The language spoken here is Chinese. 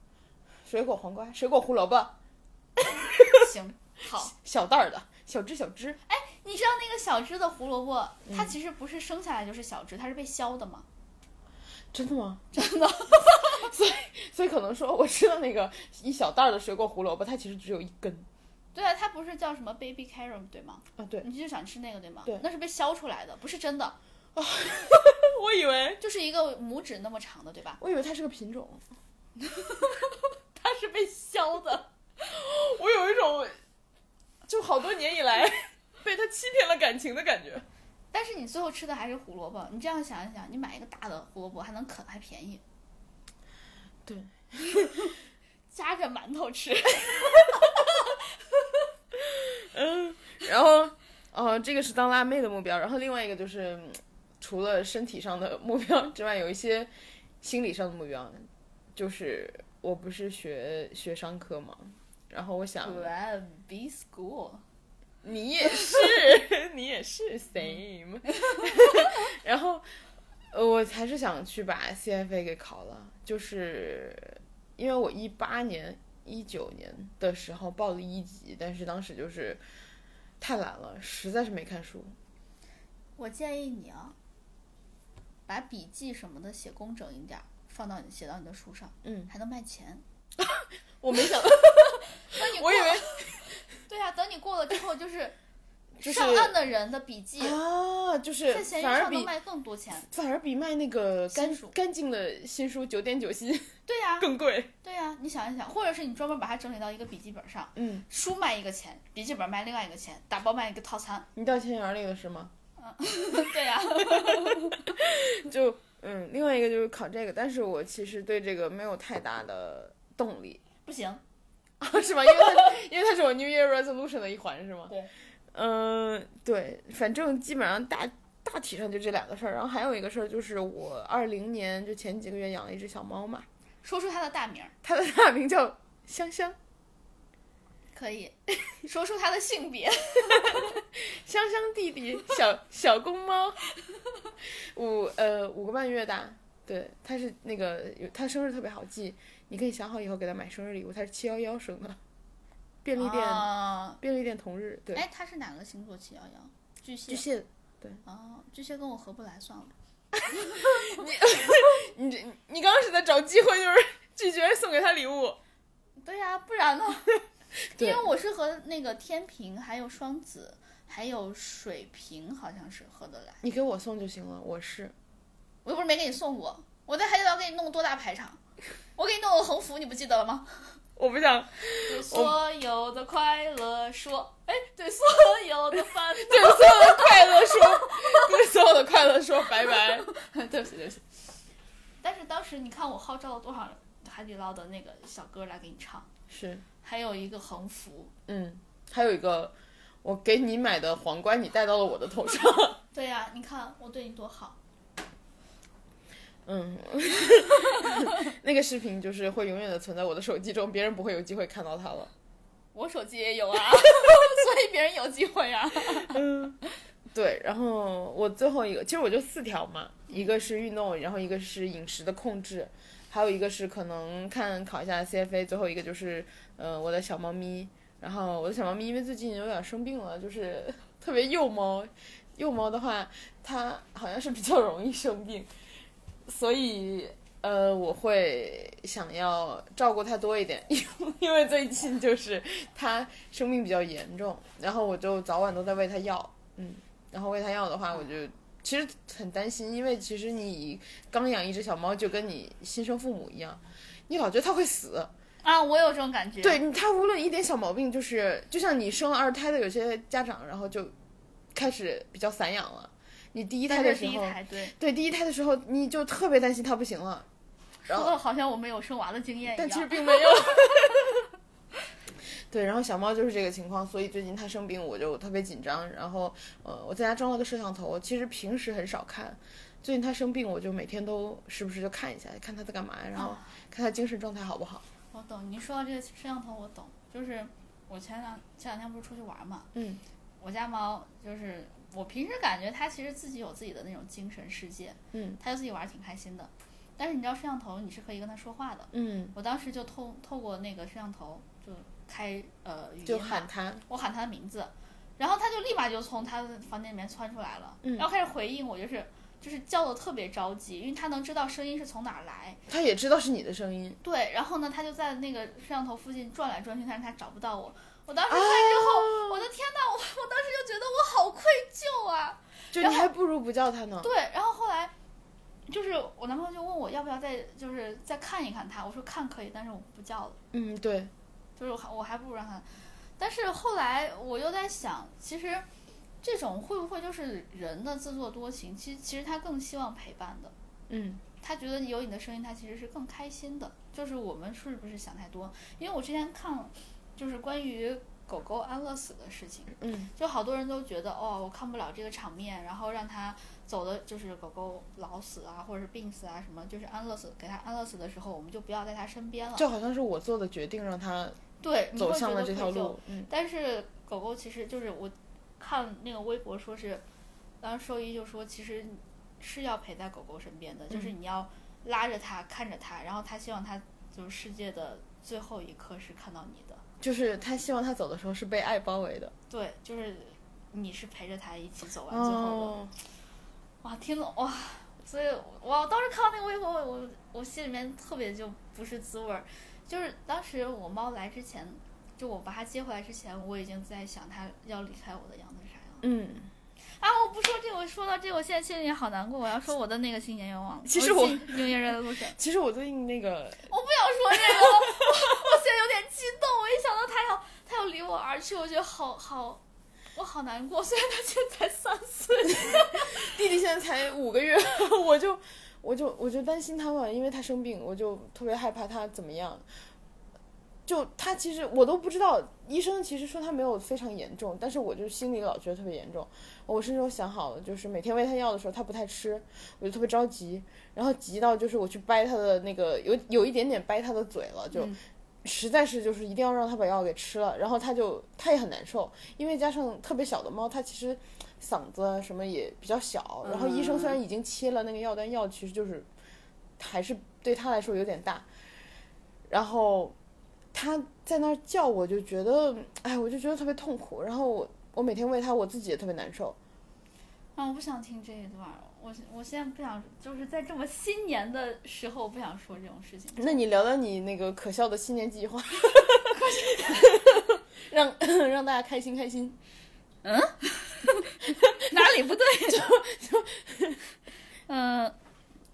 水果黄瓜，水果胡萝卜，行，好。小袋儿的，小只小只。你知道那个小只的胡萝卜，它嗯其实不是生下来就是小只，它是被削的嘛。真的 吗？真的。所以，所以可能说我吃的那个一小袋儿的水果胡萝卜，它其实只有一根对啊，它不是叫什么 baby carrot 对吗？啊。对，你就想吃那个对吗？对那是被削出来的，不是真的， 我以为就是一个拇指那么长的对吧？ 我以为它是个品种，它是被削的。我有一种就好多年以来 被它欺骗了感情的感觉。但是你最后吃的还是胡萝卜，你这样想一想，你买一个大的胡萝卜还能啃，还便宜。对， 夹着馒头吃，然后，呃，这个是当辣妹的目标，然后另外一个就是嗯除了身体上的目标之外，有一些心理上的目标，就是我不是学学商科嘛，然后我嗯想 Plan B school，你也是，你也是 same，然后呃我还是想去把 CFA 给考了，就是因为我一八年、一九年的时候报了一级，但是当时就是太懒了，实在是没看书。我建议你啊，把笔记什么的写工整一点儿，放到你写到你的书上，嗯，还能卖钱。 我没想，等你 过 我以为对啊，等你过了之后，就是 就是上岸的人的笔记， 啊，就是在闲鱼反而上能比卖更多钱。反而比卖那个干新书干净的新书九点九新 对呀、更贵。对呀、你想一想，或者是你专门把它整理到一个笔记本上，嗯，书卖一个钱，笔记本卖另外一个钱，打包卖一个套餐。 你到钱眼儿里了是吗？对啊呀、就嗯，另外一个就是考这个，但是我其实对这个没有太大的动力， 不行，啊，是吗？因为 它因为它是我 New Year Resolution 的一环，是吗？对，嗯、对，反正基本上大大体上就这两个事儿，然后还有一个事儿就是我二零年就前几个月养了一只小猫嘛，说出它的大名儿它的大名叫香香，可以， 说出它的性别。香香弟弟，小 小公猫，五呃五个半月大。对，它是那个，有它生日特别好记，你可以想好以后给它买生日礼物。它是七幺幺生的，便利店、啊便利店同日，对，哎，他是哪个星座？七幺幺，巨蟹巨。蟹，哦，巨蟹跟我合不来，算了。你这你刚刚是在找机会，就是拒绝送给他礼物，对呀、不然 呢？因对为我是和那个天平，还有双子，还有水瓶，好像是合得来。你给我送就行了，我是我又不是没给你送过，我在海底捞给你弄多大排场，我给你弄个横幅，你不记得了吗？我不想，对所有的快乐说，哎，对所有的烦 对所有的快乐说，对所有的快乐说拜拜，恼， 对不起，对不起。但是当时你看我号召了多少海底捞的那个小哥来给你唱，是，还有一个横幅， 嗯，还有一个，我给你买的皇冠，你戴到了我的头上， 对呀、你看我对你多好。嗯，那个视频就是会永远的存在我的手机中，别人不会有机会看到它了，我手机也有啊， 所以别人有机会啊。对，然后我最后一个，其实我就四条嘛，一个是运动，然后一个是饮食的控制，还有一个是可能看考一下 CFA，最后一个就是呃我的小猫咪，然后我的小猫咪因为最近有点生病了，就是 特别幼猫，幼猫的话它好像是比较容易生病，所以呃我会想要照顾它多一点，因 为因为最近就是它生病比较严重，然后我就早晚都在喂它药。然后喂它药的嗯话，我就其实很担心，因为其实你刚养一只小猫，就跟你新生父母一样，你老觉得它会死。啊，我有这种感觉。对，你，它无论一点小毛病，就是就像你生了二胎的有些家长，然后就开始比较散养了。你第一胎但的是时第一候，胎对，对第一胎的时候，你就特别担心它不行了，然说后的好像我们有生娃的经验一样。但其实并没 有。对，然后小猫就是这个情况，所以最近它生病，我就特别紧张。然后，呃，我在家装了个摄像头，其实平时很少看。最啊近它生病，我就每天都时不时就看一下，看它在干嘛，然后看它精神状态好不好。我懂，你说到这个摄像头，我懂。就是我前两前两天不是出去玩嘛，嗯，我家猫就是我平时感觉它其实自己有自己的那种精神世界，嗯，它就自己玩儿挺开心的。但是你知道摄像头你是可以跟它说话的，嗯，我当时就透透过那个摄像头就开呃语音就嘛喊他，我喊他的名字，然后他就立马就从他的房间里面窜出来了，嗯然后开始回应我，就是就是叫的特别着急，因为他能知道声音是从哪儿来。他也知道是你的声音。对，然后呢，他就在那个摄像头附近转来转去，但是他找不到我。我当时看之后，我的天呐，我我当时就觉得我好愧疚啊。就然你还不如不叫他呢。对，然后后来就是我男朋友就问我要不要再就是再看一看他，我说看可以，但是我不叫了。嗯，对，就是我还我还不如让他。但是后来我又在想，其实这种会不会就是人的自作多情？其实其实他更希望陪伴的，嗯他觉得有你的声音，他其实是更开心的。就是我们是不是想太多？因为我之前看，就是关于狗狗安乐死的事情，嗯就好多人都觉得哦，我看不了这个场面，然后让它走的就是狗狗老死啊，或者是病死啊什么，就是安乐死，给它安乐死的时候，我们就不要在它身边了。就好像是我做的决定让他对，嗯哎你走会觉向得了这愧条疚路。嗯但是狗狗其实就是我看那个微博说是，当时兽医就说其实是要陪在狗狗身边的，就是你要拉着它看着它，然后它希望它就是世界的最后一刻是看到你的，就是他希望他走的时候是被爱包围的。对，就是你是陪着它一起走完最后的。哦，哇，听了哇，所以我我当时看到那个微博，我我我心里面特别就不是滋味儿，就是当时我猫来之前，就我把它接回来之前，我已经在想它要离开我的样子是啥样。嗯，啊！我不说这个，我说到这个，我现在心里好难过。我要说我的那个新年愿望了。其实我新新年愿望的路上，其实我最近那个我不想说这个了，我我现在有点激动。我一想到他要他要离我而去，我觉得好好，我好难过。虽然他现在才三岁， 弟弟现在才五个月， 我就我就我就担心他嘛，因为他生病，我就特别害怕他怎么样。就他其实我都不知道，医生其实说他没有非常严重，但是我就心里老觉得特别严重。我甚至都想好，就是每天喂他药的时候他不太吃，我就特别着急，然后急到就是我去掰他的那个有有一点点掰他的嘴了，就嗯实在是就是一定要让他把药给吃了，然后他就他也很难受，因为加上特别小的猫，它其实嗓子啊什么也比较小，然后医生虽然已经切了那个药，但药其实就是还是对他来说有点大，然后他在那儿叫，我就觉得哎，我就觉得特别痛苦，然后我我每天喂它，我自己也特别难受，啊，我不想听这一段儿。我我现在不想，就是在这么新年的时候，我不想说这种事情。 那你聊聊你那个可笑的新年 计划，让让大家开心开心。哪里不对？就就，嗯、